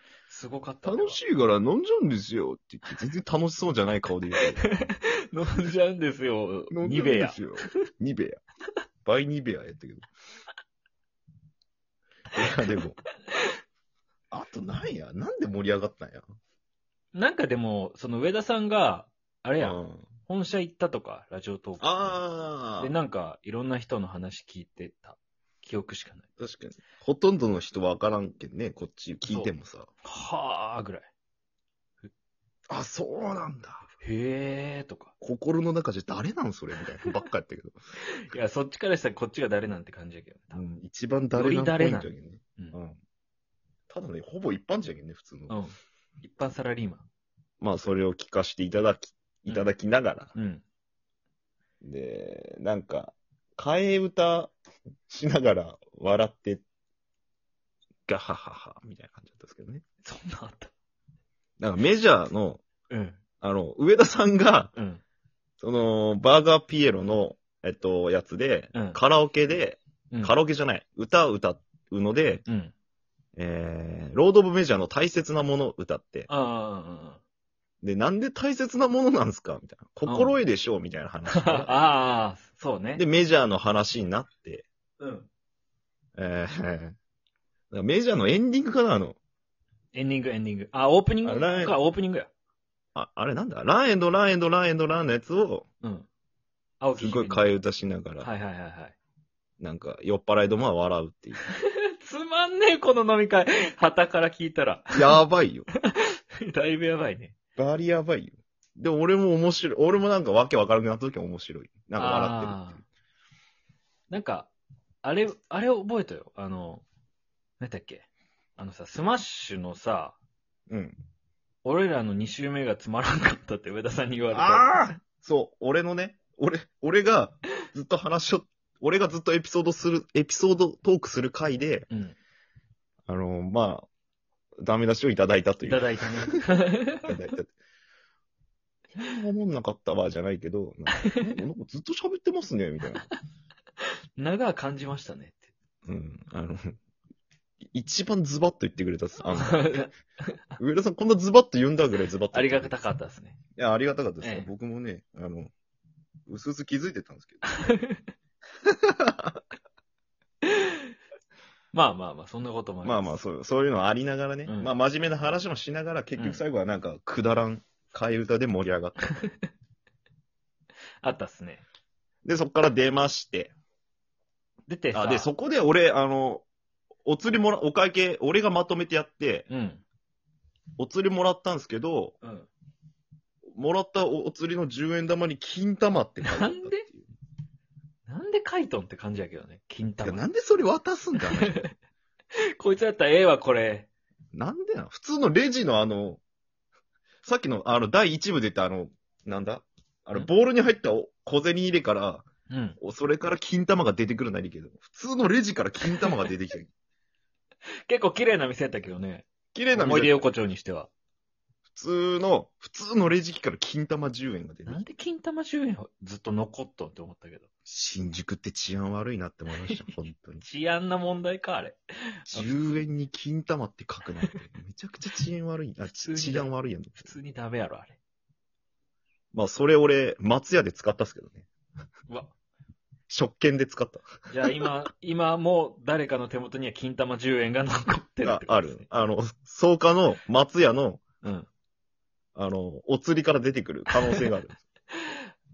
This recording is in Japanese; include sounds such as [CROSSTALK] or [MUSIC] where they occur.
すごかった。楽しいから飲んじゃうんですよって言って、全然楽しそうじゃない顔で言うけ飲んじゃうんですよ。ど。 [LAUGHS] ニベア。飲んじゃうんですよ。ニベア。バイニベアやったけど。いや、でも。あとなんやなんで盛り上がったんやなんかでも、その上田さんが、あれや、、うんん本社行ったとか、ラジオトーク。あで、あ。なんか、いろんな人の話聞いてた記憶しかない。確かに。ほとんどの人わからんけんね、こっち聞いてもさ。はあぐらい。あ、そうなんだ。へえーとか。心の中じゃ誰なんそれみたいなばっかやったけど。いや、そっちからしたらこっちが誰なんて感じやけど [LAUGHS] ね多う分。ん、一番誰なんより誰ポイなンんトやけんね。うんうん。ただね、ほぼ一般人やけんね、普通の。うん。一般サラリーマまあ、それを聞かせていただき、いただきながら。ン。うん。で、なんか、替え歌しながら笑って、ガハハハ、みたいな感じだったんですけどね。そんなあった。なんかメジャーの、うん。あの、上田さんが、うん。その、バーガーピエロの、えっと、やつで、うんカラオケで、うん。カラオケじゃない、歌を歌うので、うん。えー、ロード・オブ・メジャーの大切なものを歌って、ああ。で、なんで大切なものなんですかみたいな。心得でしょうみたいな話あから。 [LAUGHS] あ、そうね。で、メジャーの話になって、うん。えー、メジャーのエンディングかなあの、エンディング、エンディング。あ、オープニンあグライブか、オープニングや。あ、あれなんだランエンド、ランエンド、ランエンド、ランのやつを、うん。青す木ごい姫替え歌しながら、はいはいはいはい。なんか、酔っ払いどもは笑うっていう。つまんねえ、この飲み会。旗から聞いたら。 [LAUGHS] やばいよ。だいぶやばいね。バリやばいよ。でも俺も面白い。俺もなんかわけわからなくなった時は面白い。なんか笑ってるっていう。なんか、あれ、あれ覚えたよ。あの、何だっけ。あのさ、スマッシュのさ、うん。俺らの2周目がつまらんかったって上田さんに言われた。ああそう、俺のね、俺、俺がずっと話を、俺がずっとエピソードする、エピソードトークする回で、うん。あの、まあ、ダメ出しをいただいたとい。いうただいたね。 [LAUGHS] いただいた。そんな思んなかったわ、じゃないけど、なんかなんかずっと喋ってますね、みたいな。長は感じましたねうん。あの、一番ズバッと言ってくれたっす。あの、って。上田さんこんなズバッと言うんだぐらいズバッと [LAUGHS] あ言りってがくれ。たかったですね。いや、ありがたかったです、ええ僕もね、あの、うすうす気づいてたんですけど。まあまあまあ、そんなこともありまあます。まあ、そう、そういうのありながらね。うんまあ、真面目な話もしながら、結局最後はなんか、くだらん、替え歌で盛り上がった。あったっすね。で、そこから出まして。出てさ、あ、で、そこで俺、あの、お釣りもら、お会計、俺がまとめてやって、うん。お釣りもらったんですけど、うん。もらったおお釣りの10円玉に金玉って書いてあったっていうなんでなんでカイトンって感じやけどね。金いや玉な。んでそれ渡すん [LAUGHS] だ、あの人こいつだったらええわ、これ。なんでなの普通のレジのあの、さっきのあの、第1部で言ったあの、なんだあの、んボールに入ったお小銭入れから、うん。おそれから金玉が出てくるならいいけど、普通のレジから金玉が出てきた。 [LAUGHS] 結構綺麗な店やったけどね。綺麗な思い出店。普横丁にしては。通の、普通のレジ機から金玉10円が出てきなたん。で金玉周辺をずっと残っとんって思ったけど。。新宿って治安悪いなって思いました、本当に [LAUGHS] 治安な問題か、あれ。 10円に金玉って書くなんて、めちゃくちゃ治安悪い。あ、通ちに治安悪いやん。普通にダメやろ、あれ。まあ、それ俺、松屋で使ったっすけどね。うわ。食券で使った。じゃ [LAUGHS] あ今、今もう誰かの手元には金玉10円が残ってるっあてこあとでする [LAUGHS] ね。。あの、草加の松屋の、うん。あの、お釣りから出てくる可能性があ [LAUGHS] る。